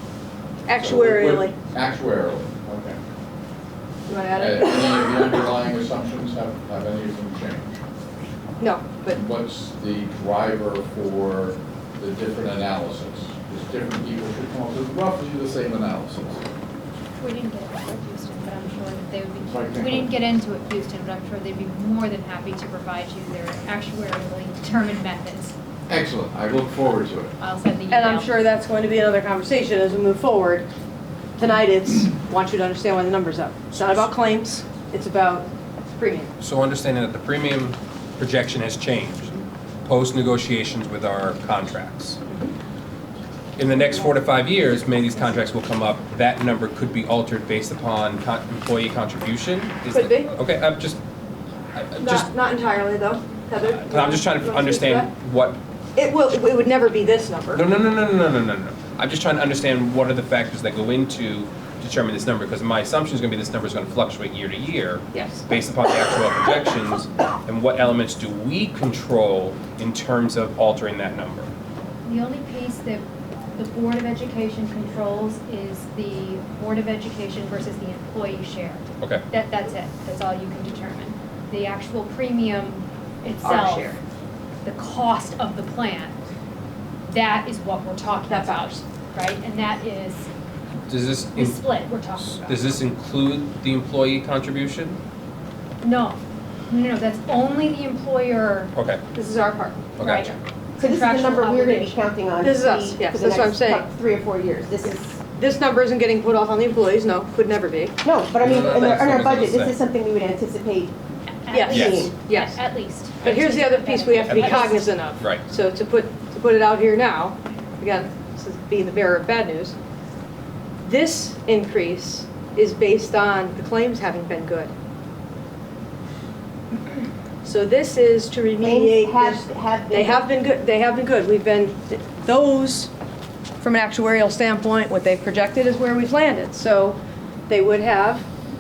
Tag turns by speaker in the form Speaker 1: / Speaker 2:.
Speaker 1: Actuarially.
Speaker 2: Actuarially, okay.
Speaker 1: You want to
Speaker 2: Uh,
Speaker 1: add
Speaker 2: Any of
Speaker 1: it?
Speaker 2: the underlying assumptions, have, have any of them changed?
Speaker 1: No, but
Speaker 2: What's the driver for the different analysis? Because different people should come up with roughly the same analysis.
Speaker 3: We didn't get into it with Houston, but I'm sure that they
Speaker 2: Sorry,
Speaker 3: would be,
Speaker 2: can't
Speaker 3: we didn't
Speaker 2: go.
Speaker 3: get into it with Houston, but I'm sure they'd be more than happy to provide you their actuarially determined methods.
Speaker 2: Excellent, I look forward to it.
Speaker 3: I'll send the
Speaker 1: And
Speaker 3: email.
Speaker 1: I'm sure that's going to be another conversation as we move forward. Tonight, it's, want you to understand why the number's up. It's not about claims, it's about premium.
Speaker 4: So understanding that the premium projection has changed post-negotiations with our contracts. In the next four to five years, many of these contracts will come up, that number could be altered based upon con- employee contribution? Is
Speaker 1: Could
Speaker 4: it-
Speaker 1: be.
Speaker 4: Okay, I'm just, I- I'm Uh, just, Uh,
Speaker 1: Not, not entirely, though, Heather?
Speaker 4: I'm just trying
Speaker 1: You
Speaker 4: to
Speaker 1: wanna speak
Speaker 4: understand what,
Speaker 1: that? It will, it would never be this
Speaker 4: no,
Speaker 1: number.
Speaker 4: no, no, no, no, no, no, no. I'm just trying to understand what are the factors that go into determining this number, because my assumption is gonna be this number is gonna fluctuate year to year.
Speaker 1: Yes.
Speaker 4: based upon the actual projections, and what elements do we control in terms of altering that number?
Speaker 3: The only piece that the Board of Education controls is the Board of Education versus the employee share.
Speaker 4: Okay,
Speaker 3: That, that's it, that's all you can determine. The actual premium
Speaker 1: Our
Speaker 3: itself,
Speaker 1: share.
Speaker 3: the cost of the plan, that is what we're talking
Speaker 1: That's
Speaker 3: about,
Speaker 1: ours.
Speaker 3: right? And that is
Speaker 4: does this,
Speaker 3: the
Speaker 4: in-
Speaker 3: split we're talking about.
Speaker 4: does this include the employee contribution?
Speaker 3: No, no, no, that's only the employer,
Speaker 4: Okay,
Speaker 1: This is our part.
Speaker 5: Oh,
Speaker 4: I
Speaker 3: right?
Speaker 4: gotcha.
Speaker 6: So this is the
Speaker 3: contractual
Speaker 6: number we're gonna be
Speaker 3: obligation.
Speaker 6: counting on.
Speaker 1: This is
Speaker 6: to
Speaker 1: us,
Speaker 6: see
Speaker 1: yes,
Speaker 6: for the
Speaker 1: that's what I'm
Speaker 6: next
Speaker 1: saying.
Speaker 6: cou- Three or four years, this is,
Speaker 1: This number isn't getting put off on the employees, no, could never be.
Speaker 6: no, but I mean, in
Speaker 4: No,
Speaker 6: our, in
Speaker 4: that's
Speaker 6: our
Speaker 4: what I'm
Speaker 6: budget, this
Speaker 4: saying.
Speaker 6: is something we would anticipate.
Speaker 3: At
Speaker 1: Yes.
Speaker 4: Yes.
Speaker 3: least.
Speaker 1: Yes.
Speaker 3: At least.
Speaker 1: But here's the other piece we have to be
Speaker 4: At least.
Speaker 1: cognizant of.
Speaker 4: Right.
Speaker 1: So to put, to put it out here now, again, this is being the bearer of bad news, this increase is based on the claims having been good. So this is to remediate.
Speaker 6: Claims have,
Speaker 1: this-
Speaker 6: have been.
Speaker 1: They have been good, they have been good. We've been, those, from an actuarial standpoint, what they've projected is where we've landed. So they would have